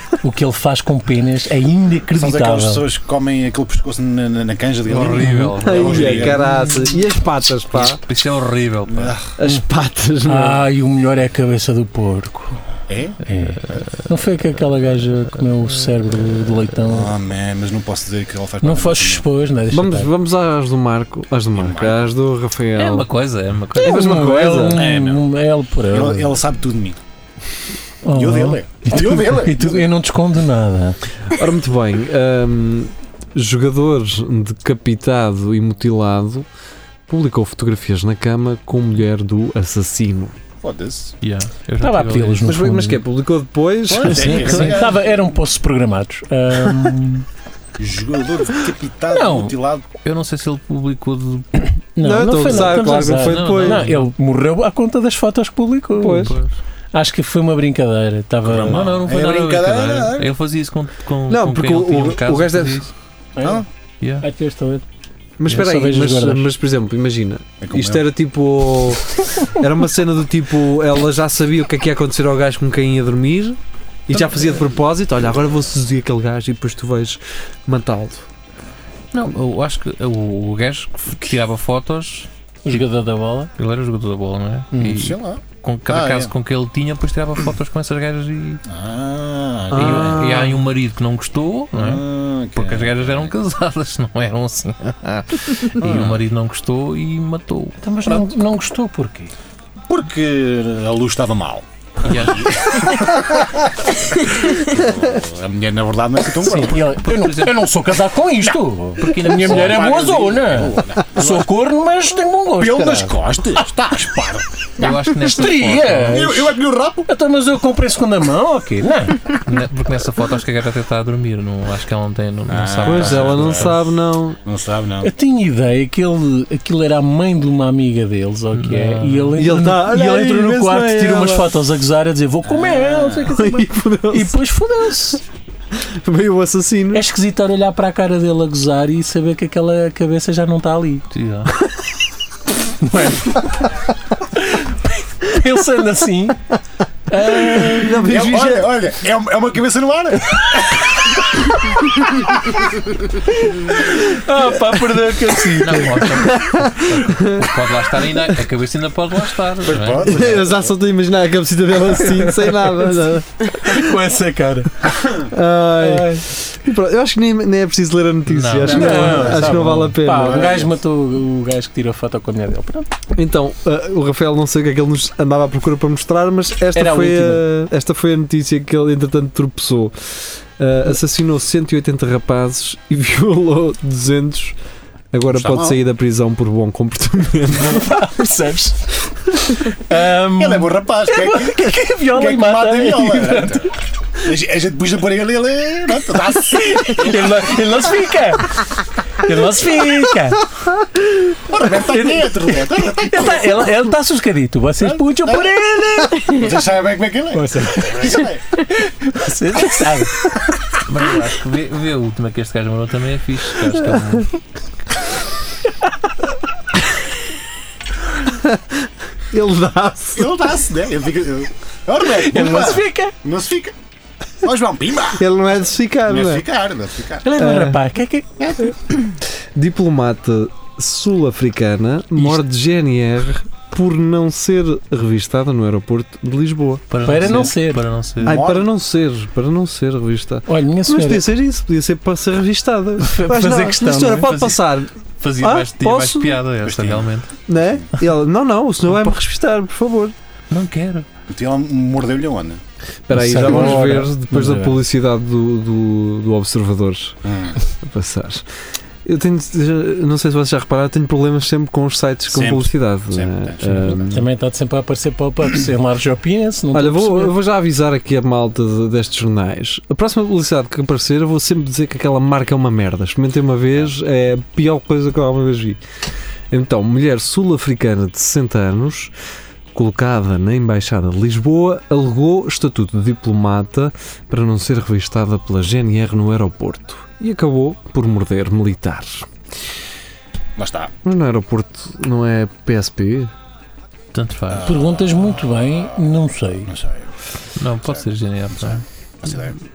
O que ele faz com penas é Sabes aquelas inacreditável. pessoas que comem aquele pescoço na, na, na canja de galinha? horrível. Ai, horrível. caraças. E as patas, pá? Isso é horrível. Pá. Ah, As patas, não é? Ai, o melhor é a cabeça do porco. É? É. Não foi que aquela gaja comeu o cérebro de leitão? Ah, man, mas não posso dizer que ela faz Não parte faz da minha- expôs, não é? Deixa Vamos, estar. vamos às do Marco, às do Marco, às do É Rafael. uma coisa, é uma coisa. É a mesma um- coisa. um- É, meu. um- é ele por Ela, ele. ela sabe tudo de mim. Oh. E eu dele. é. E eu E tu- dele. eu não te escondo nada. Ora, muito bem. hum, jogador decapitado e mutilado publicou fotografias na cama com mulher do assassino. Foda-se. Yeah, eu já Estava a tive ali. pedi-los no Mas, fundo. mas que é? Publicou depois? Pois, Sim, é, é, sim. é. Estava- eram postos programados. Ahm, Jogador decapitado, Não. mutilado. Eu não sei se ele publicou de. não, Não, não, estou a foi gozar, nada. claro que não foi Não, depois. Não, ele morreu à conta das fotos que publicou. Pois. Acho que foi uma brincadeira. Estava. Não, não, não foi É nada brincadeira, é. Ele fazia isso com. com Não, com porque quem o- ele tinha o- em casa, o gajo fazia deve- isso. É, Não? Yeah. Ai, tu és tão- Mas Eu só espera aí, vejo mas, os guardas. mas por exemplo, imagina, É como isto eu. era tipo. Era uma cena do tipo, ela já sabia o que é que ia acontecer ao gajo com quem ia dormir e já fazia de propósito. Olha, agora vou seduzir aquele gajo e depois tu vais matá-lo. Não, eu acho que o, o gajo que tirava fotos. O jogador da bola. Ele era jogador da bola, não é? Hum, e Sei lá. com cada Ah, caso é. com que ele tinha, depois tirava fotos com essas gajas e. Ah, E- Ah. E, há aí um marido que não gostou, não é? não, que Porque é- as gajas eram casadas, não eram assim. e o marido não gostou e matou. Então, mas não, não gostou porquê? Porque a luz estava mal. E às- A mulher, na verdade, não é assim tão boa. E ele, eu, não, eu não sou casado com isto. Porque a minha mulher é boa zona. Sou corno, mas tenho bom gosto. Pelo nas caralho. costas. Estás parvo. eu acho que nessa Estria! Eu, eu é que lhe o rapo. Então, mas eu comprei segunda mão, ok? Não. foto, ne- porque nessa foto acho que a gaja até está a dormir, não, acho que ela não tem, não, não sabe. Pois, nada. ela não sabe, não. Não sabe, não. Eu tinha ideia que ele, aquilo era a mãe de uma amiga deles, ok? E ele entra, E ele tá, no- olha e ele entra aí, vê no se quarto, não é tira umas ela. Ah. fotos a gozar, a dizer vou comer, não sei o que sei mais. E fodeu-se. E depois fodeu-se. Meio o assassino. É esquisito estar a olhar para a cara dele a gozar e saber que aquela cabeça já não está ali. Sim, ó. Pensando assim, ah, Já É, vês, vês, olha, olha, é uma, é uma cabeça no ar. ah pá, perdeu a cabeça. Não, pode, pode lá estar ainda, a cabeça ainda pode lá estar. não é? Pode. Eu já só estou a imaginar a cabecita dela assim, sem nada. nada. Com essa cara. Ai. Ai. E pronto, eu acho que nem, nem é preciso ler a notícia. Não, acho que não, não, não, acho tá que não bom. vale a pena. Pá, o gajo matou o gajo que tirou a foto com a mulher dele. Pronto. Então, uh, o Rafael não sei o que é que ele nos andava à procura para mostrar, mas Era esta, a foi a, esta foi a notícia que ele entretanto tropeçou. Uh, assassinou 180 rapazes e violou 200. Agora Está pode mal. sair da prisão por bom comportamento. Percebes? Ahm, Ele é bom rapaz. que é que- que viola que é e que mata, mata a viola? e- A gente- A gente puxa por ele, ele não, está assim. Ele não, ele não se fica! Ele não se fica! O Roberto está dentro, né? Roberto. Roberto está Ele está ele, ele tá soscadito, vocês puxam por ele! dentro. Vocês sabem bem como é que ele é. Vocês, Ele é. vocês não sabem. Mas eu acho que vê, vê a última que este gajo mandou também é um fixe. Acho que ele- ele dá-se. Ele dá-se, né? Ele fica. ele- Ó, Roberto, Ele não opa, se fica! não se fica. Ó, João, pimba. Ele não é de se ficar, Não não é? se ficar, não se ficar. Ele é bom Ah. rapaz, que é que. Diplomata sul-africana morde GNR por não ser revistada no aeroporto de Lisboa. Para não ser. Para não ser. Ai, Morde? para não ser, para não ser revistada. Olha, minha Mas senhora. podia ser isso, podia ser para ser revistada. Mas fazer não, questão, a não senhora é? pode passar, Fazia Ah, mais, tinha mais posso? piada essa, realmente. né? E ela, não, não, o senhor vai-me revistar, por favor. Não quero. Então Ele mordeu-lhe a onda. Espera aí, já vamos é ver depois da publicidade do, do, do Observador a passar. Eu tenho, já- não sei se vocês já repararam, eu tenho problemas sempre com os sites com Sempre, publicidade. sempre, né? tens, sempre. Ah, é? Também está sempre a aparecer pop-ups É em large opinions. Não Olha, estou a vou, eu perceber. vou já avisar aqui a malta de- destes jornais. A próxima publicidade que aparecer, eu vou sempre dizer que aquela marca é uma merda. Experimentei uma vez, é a pior coisa que eu alguma vez vi. Então, mulher sul-africana de 60 anos, colocada na Embaixada de Lisboa, alegou estatuto de diplomata para não ser revistada pela GNR no aeroporto e acabou por morder militar. Lá está. Mas no aeroporto não é PSP? Tanto faz. Perguntas muito bem, não sei. Não sei. Não, é? pode ser genial. Não sei.